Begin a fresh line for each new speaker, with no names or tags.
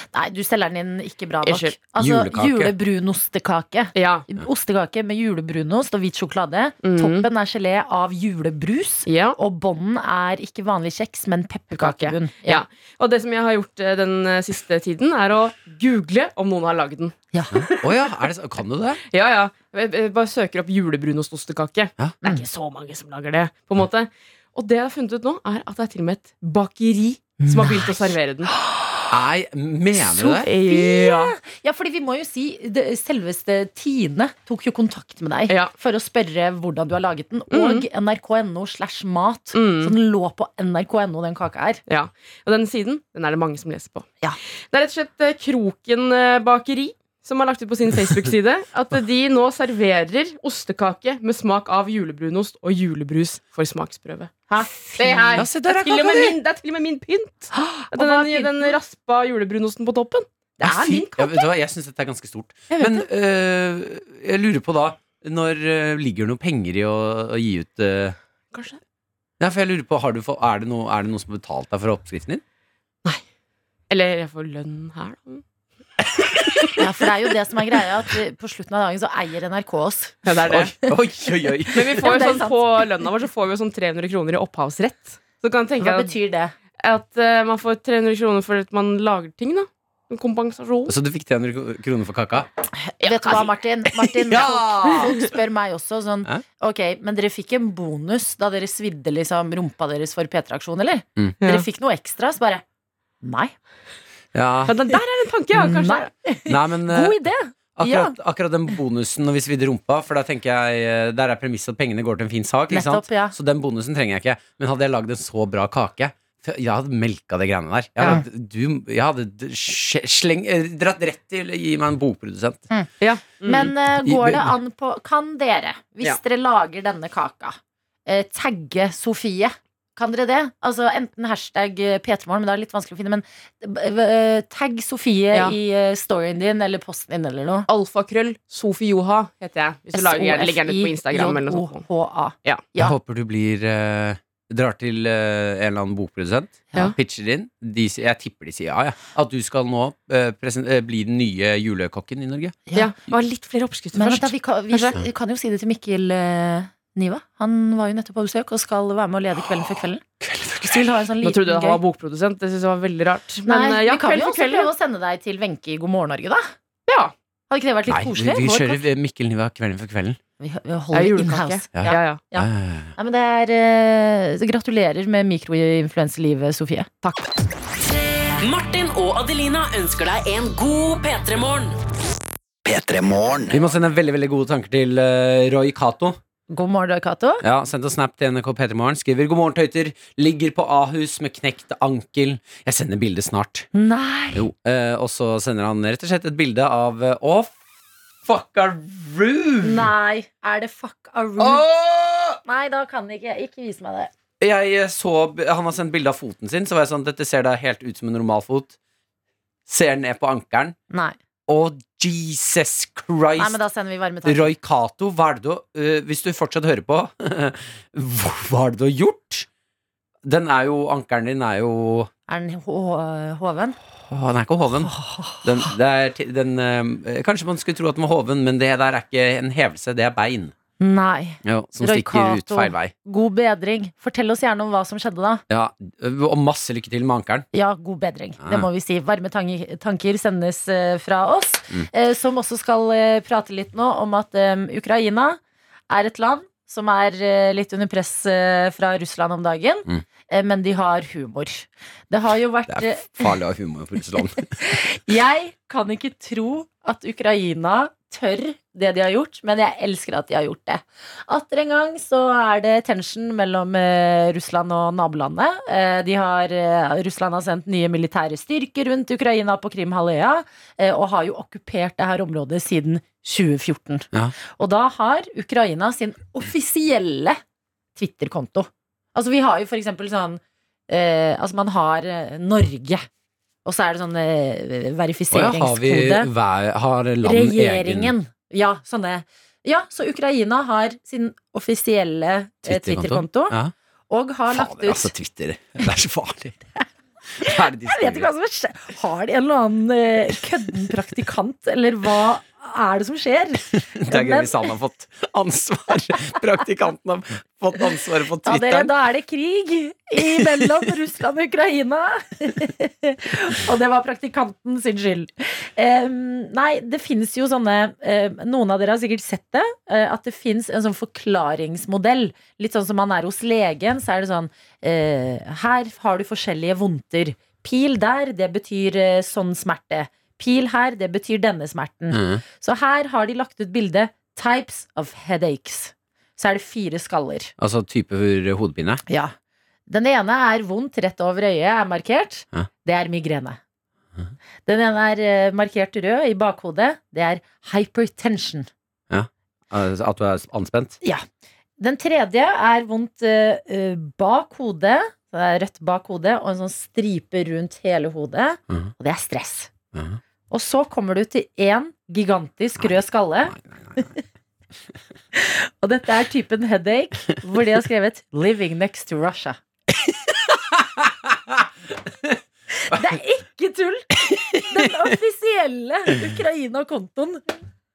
Nei, du selger den inn ikke bra nok.
Unnskyld.
Altså,
Julekake.
Julebrunostekake.
Ja.
Ostekake med julebrunost og hvit sjokolade.
Mhm.
Toppen er gelé av julebrus.
ja.
Og bånden er ikke vanlig kjeks, men pepperkakebunn.
Ja. Og det som jeg har gjort eh, den eh, siste tiden, er å google om noen har lagd den.
Ja.
Oh, ja, er det, så- kan du det?
Ja, ja. Jeg, jeg bare søker opp julebrunostostekake.
Ja.
Det er ikke så mange som lager det. på en måte. Og det jeg har funnet ut nå, er at det er til og med et bakeri som har begynt å servere den.
Nei, mener du det?
Ja.
ja, fordi vi må jo si det, Selveste Tine tok jo kontakt med deg
Ja.
for å spørre hvordan du har laget den, og nrk.no slash mat.
Mm.
Så den lå på nrk.no, den kaka her.
Ja, Og den siden den er det mange som leser på.
Ja.
Det er rett og slett eh, Kroken eh, bakeri. som har lagt ut på sin Facebook-side at eh, de nå serverer ostekake med smak av julebrunost og julebrus for smaksprøve. Hæ? Det her.
Ja, se der er
Til og med
kaka di!
min, det er til Ah, og med min pynt!
Og hva
Den,
er
den raspa julebrunosten på toppen. Det
Ja,
er
fy-
min
ja,
kake.
vet du hva, Jeg syns dette er ganske stort. Men øh, jeg lurer på da Når øh, ligger det noen penger i å, å gi ut øh,
Kanskje.
Nei, for jeg lurer på har du fått- er, det noe, er det noen som har betalt deg for oppskriften din?
Eller jeg får lønn her, da.
Ja, for det er jo det som er greia, at eh, på slutten av dagen så eier NRK oss.
Ja, det er det.
Oi, oi, oi, oi.
Men vi får
Ja, det
jo
er
sånn,
sant.
på lønna vår så får vi jo sånn 300 kroner i opphavsrett. Så kan jeg tenke
Hva
at,
betyr det?
at eh, man får 300 kroner for at man lager ting, da. En kompensasjon.
Så du fikk 300 kro- kroner for kaka?
Vet
altså-
du hva, Martin? Martin
Ja!
folk, folk spør meg også sånn
Hæ?
Ok, men dere fikk en bonus da dere svidde liksom rumpa deres for P3-aksjon, eller?
Mm.
Ja.
Dere fikk noe ekstra? Så bare Nei.
Ja.
Ja, den der er en tanke, ja, kanskje.
Nei.
Nei, men øh,
God idé!
akkurat, akkurat den bonusen når vi svidde rumpa, for da tenker jeg øh, der er premisset at pengene går til en fin sak. Ikke sant?
Nettopp, ja.
Så den bonusen trenger jeg ikke. Men hadde jeg lagd en så bra kake for Jeg hadde melka det greiene der. Jeg hadde, du, jeg hadde d- sj- sleng, eh, dratt rett til Gi meg en bokprodusent.
Ja. Mm.
Men eh,
I-
går det an på Kan dere, hvis
Ja.
dere lager denne kaka, eh, tagge Sofie? Kan dere det? Altså Enten hashtag eh, P3morgen, men det er litt vanskelig å finne. Men eh, eh, tagg Sofie
Ja.
i eh, storyen din eller posten din eller noe.
Alfakrøll Sofi Joha heter jeg. Hvis du lager gjerne- legger den ut på Instagram eller noe sånt.
S-O-F-I-J-O-H-A. Ja.
Jeg håper du blir eh, Drar til eh, en eller annen bokprodusent,
Ja.
pitcher inn. De, sier- jeg tipper de sier ja, ja. At du skal nå eh, presen- eh, bli den nye julekokken i Norge.
Ja, bare litt flere oppskrifter
Men vent
først.
da, vi, kan, vi,
Kanskje?
vi kan jo si det til Mikkel eh, Niva. Han var jo nettopp på besøk og skal være med og lede Kvelden før kvelden. Hvis du vil ha en sånn
Nå trodde jeg
liten
han var
gøy
bokprodusent. Det synes jeg var veldig rart. Men
Nei,
eh, ja,
vi kan
kveld
jo
for
også prøve
kveld.
å sende deg til Wenche i God morgen Norge, da.
Ja.
Hadde ikke det vært litt
Nei, vi,
koselig?
vi
Vår
kjører eh, Mikkel Niva Kvelden for kvelden.
Vi, vi
Ja,
holder
julekake.
in-house.
Ja.
Ja, ja.
Ja.
Eh,
Nei, men det er, eh, så gratulerer med mikroinfluenselivet, Sofie.
Takk.
Martin og Adelina ønsker deg en god P3-morgen.
Vi må sende veldig veldig gode tanker til eh, Roy Cato.
God morgen, da, Cato.
Ja, sendt en snap til NRK P3 Morgen. Skriver 'God morgen, tøyter'. Ligger på Ahus med knekt ankel. Jeg sender bilde snart.
Nei!
Jo, eh, Og så sender han rett og slett et bilde av eh, Å, fuckaroo!
Nei, er det fuck a room?
Åh!
Nei, da kan det ikke. Ikke vis meg det.
Jeg eh, så, b- Han har sendt bilde av foten sin, så var jeg sånn Dette ser da helt ut som en normal fot. Ser ned på ankelen.
Nei,
Å, Jesus
Nei
Christ!
men da sender vi varme tanker.
Roy Cato, hva er det du eh, Hvis du fortsatt hører på, hva er det du har gjort? Den er jo Ankelen din er jo
Er den ho- hoven?
Åh, den er ikke hoven. Den, det er, ti- den, eh, kanskje man skulle tro at den var hoven, men det der er ikke en hevelse, det er bein.
Nei.
Jo, som
Roy
stikker ut
Cato.
feil vei.
God bedring. Fortell oss gjerne om hva som skjedde da.
Ja, og masse lykke til med ankelen.
Ja, god bedring.
Ja.
Det må vi si. Varme tange- tanker sendes eh, fra oss,
Mm.
eh, som også skal eh, prate litt nå om at eh, Ukraina er et land som er eh, litt under press eh, fra Russland om dagen,
Mm.
eh, men de har humor. Det har jo vært
Det er
eh,
farlig å ha humor på Russland.
Jeg kan ikke tro at Ukraina tør det de har gjort, men jeg elsker at de har gjort det. Atter en gang så er det tension mellom eh, Russland og nabolandet. Eh, de har, eh, Russland har sendt nye militære styrker rundt Ukraina på Krimhalvøya, eh, og har jo okkupert det her området siden 2014.
Ja.
Og da har Ukraina sin offisielle Twitter-konto. Altså vi har jo for eksempel sånn eh, Altså man har eh, Norge. Og så er det sånn
Å
eh,
ja, har vi
verifiseringskode.
hver, har land egen
Regjeringen. Ja, sånne. Ja, så Ukraina har sin offisielle eh, Twitter-konto.
Ja.
og har lagt ut
Fader, altså, Twitter. Det er så farlig. Hva er det de
Jeg vet ikke hva
skriver?
som har skjedd. Har de en eller annen eh, kødden praktikant, eller hva er det som skjer?
Det er gøy hvis han har fått ansvar. Praktikanten har fått ansvaret på
Ja, dere,
Twitteren.
da er det krig i- mellom Russland og Ukraina. og det var praktikanten sin skyld. Em, nei, det fins jo sånne eh, Noen av dere har sikkert sett det. eh, at det fins en sånn forklaringsmodell. Litt sånn som man er hos legen, så er det sånn eh, Her har du forskjellige vondter. Pil der, det betyr eh, sånn smerte. Pil her, det betyr denne smerten.
Mhm.
Så her har de lagt ut bildet 'Types of headaches'. Så er det fire skaller.
Altså type for hodepine.
Ja. Den ene er vondt rett over øyet, er markert.
Ja.
Det er migrene. Den ene er eh, markert rød i bakhodet. Det er hypertension.
Eh, At du er anspent?
Den tredje er vondt eh, eh, bak hodet. Så Det er rødt bak hodet og en sånn stripe rundt hele hodet.
Mhm.
Og det er stress.
Mhm.
Og så kommer du til én gigantisk rød skalle.
Nei, nei, nei, nei.
Og dette er typen headache hvor de har skrevet 'Living next to Russia'. Det er ikke tull! Den offisielle Ukraina-kontoen